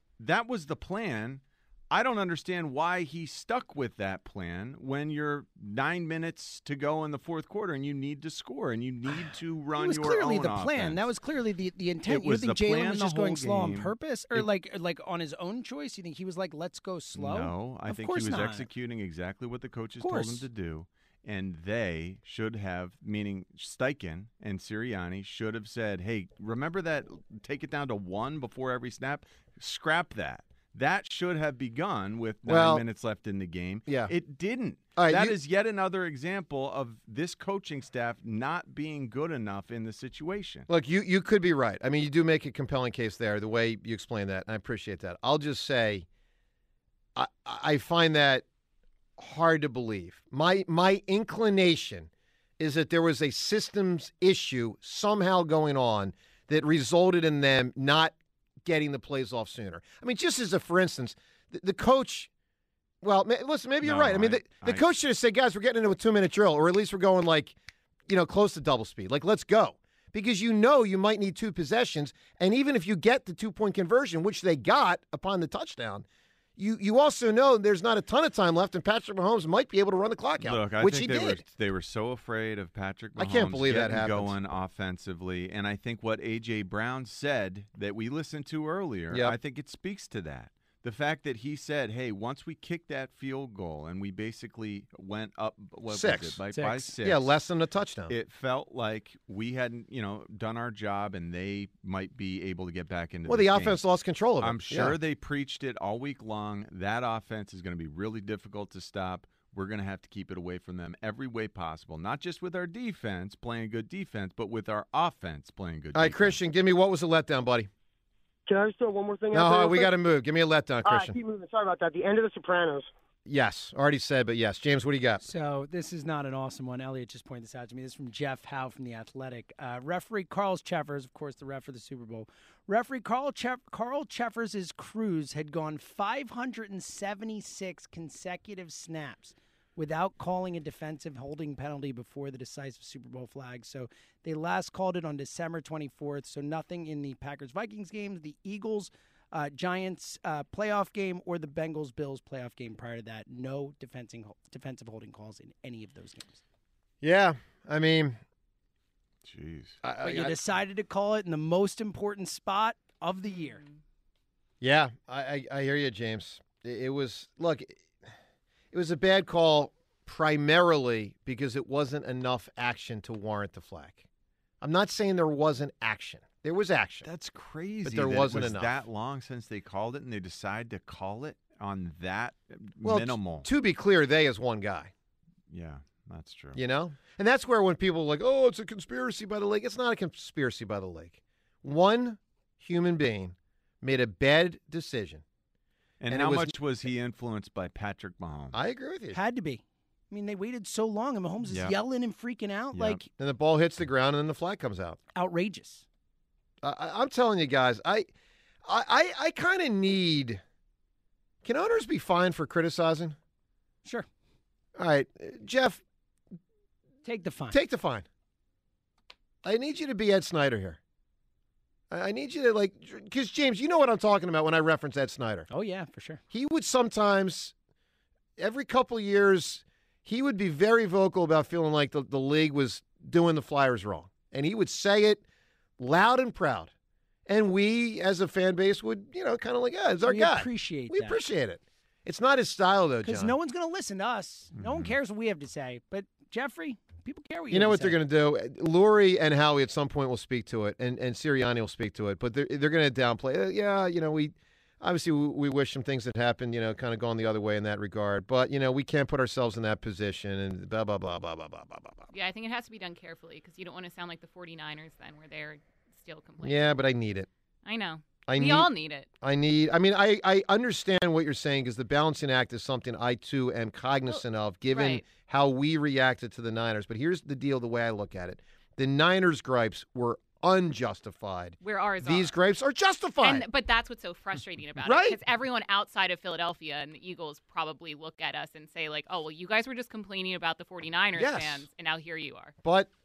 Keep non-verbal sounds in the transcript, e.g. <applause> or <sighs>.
That was the plan. I don't understand why he stuck with that plan when you're nine minutes to go in the fourth quarter and you need to score and you <sighs> need to run It was clearly the plan. offense. That was clearly the, the intent. You think Jalen was just going whole slow on purpose, or It- like like on his own choice? You think he was like, "Let's go slow"? No, I Of think he was not. executing exactly what the coaches told him to do. And they should have, meaning Steichen and Sirianni, should have said, hey, remember that, take it down to one before every snap? Scrap that. That should have begun with nine Well, minutes left in the game. yeah. It didn't. Right, That is you- yet another example of this coaching staff not being good enough in the situation. Look, you you could be right. I mean, you do make a compelling case there, the way you explain that. And I appreciate that. I'll just say, I I find that hard to believe. My my inclination is that there was a systems issue somehow going on that resulted in them not getting the plays off sooner. I mean, just as a for instance, the, the coach. Well, ma- listen, maybe you're No, right. I mean, the, I- the I- coach should have said, "Guys, we're getting into a two minute drill, or at least we're going like, you know, close to double speed. Like, let's go." Because you know you might need two possessions, and even if you get the two point conversion, which they got upon the touchdown, you you also know there's not a ton of time left, and Patrick Mahomes might be able to run the clock out, Look, I which think he they did. were they were so afraid of Patrick Mahomes I can't believe that happened. going offensively, and I think what AJ Brown said that we listened to earlier, Yep. I think it speaks to that. The fact that he said, "Hey, once we kicked that field goal and we basically went up what was Six. it, by, by Six. six, Yeah, less than a touchdown. it felt like we hadn't, you know, done our job, and they might be able to get back into. well, this the game. offense lost control of it. I'm sure Yeah. they preached it all week long. That offense is going to be really difficult to stop. We're going to have to keep it away from them every way possible, not just with our defense playing good defense, but with our offense playing good. Defense. All right. Christian, give me what was the letdown, buddy? Can I just throw one more thing out there? No, we got to move. Give me a letdown, All right, Christian. keep moving. Sorry about that. The end of The Sopranos. Yes, already said, but yes. James, what do you got? So this is not an awesome one. Elliot just pointed this out to me. This is from Jeff Howe from the Athletic. Uh, referee Carl Cheffers, of course, the ref for the Super Bowl. Referee Carl Cheff- Carl Cheffers' crews had gone 576 consecutive snaps without calling a defensive holding penalty before the decisive Super Bowl flag. So they last called it on December 24th. So nothing in the Packers Vikings games. The Eagles uh, Giants uh, playoff game or the Bengals Bills playoff game prior to that. No defending, defensive holding calls in any of those games. Yeah, I mean, Jeez. I, But you I- decided to call it in the most important spot of the year. Yeah, I, I, I hear you, James. It, it was look, it was a bad call primarily because it wasn't enough action to warrant the flag. I'm not saying there wasn't action. There was action. That's crazy. But there that wasn't was enough. that long since they called it, and they decide to call it on that well, t- minimal. to be clear, they is one guy. yeah, that's true. You know, and that's where when people are like, "Oh, it's a conspiracy by the lake," it's not a conspiracy by the lake. One human being made a bad decision. And, And how was- much was he influenced by Patrick Mahomes? I agree with you. Had to be. I mean, they waited so long, and Mahomes is Yep. yelling and freaking out Yep. like And the ball hits the ground, and then the flag comes out. outrageous. I, I- I'm telling you guys, I, I, I, I kind of need. Can owners be fined for criticizing? Sure, All right, uh, Jeff, take the fine. take the fine. I need you to be Ed Snider here. I need you to like, because James, you know what I'm talking about when I reference Ed Snider. oh yeah, for sure. He would sometimes, every couple years, he would be very vocal about feeling like the, the league was doing the Flyers wrong, and he would say it loud and proud. And we, as a fan base, would you know kind of like, yeah, it's our we guy. appreciate we that. appreciate it. It's not his style though, because no one's going to listen to us. No one Mhm. cares what we have to say. But Jeffrey, people care what you. You know what to they're going to do? Lurie and Howie at some point will speak to it, and, and Sirianni will speak to it, but they're, they're going to downplay it. Yeah, you know, we obviously we, we wish some things that happened, you know, kind of gone the other way in that regard, but, you know, we can't put ourselves in that position and blah, blah, blah, blah, blah, blah, blah, blah. blah. Yeah, I think it has to be done carefully because you don't want to sound like the 49ers then, where they're still complaining. Yeah, but I need it. I know. I we need, all need it. I need, I mean, I, I understand what you're saying because the balancing act is something I too am cognizant of given right. how we reacted to the Niners. But here's the deal the way I look at it the Niners' gripes were unjustified. Where ours These are. gripes are justified. And, but that's what's so frustrating about Right. it. Because everyone outside of Philadelphia and the Eagles probably look at us and say, like, oh, well, you guys were just complaining about the 49ers Yes. fans, and now here you are. But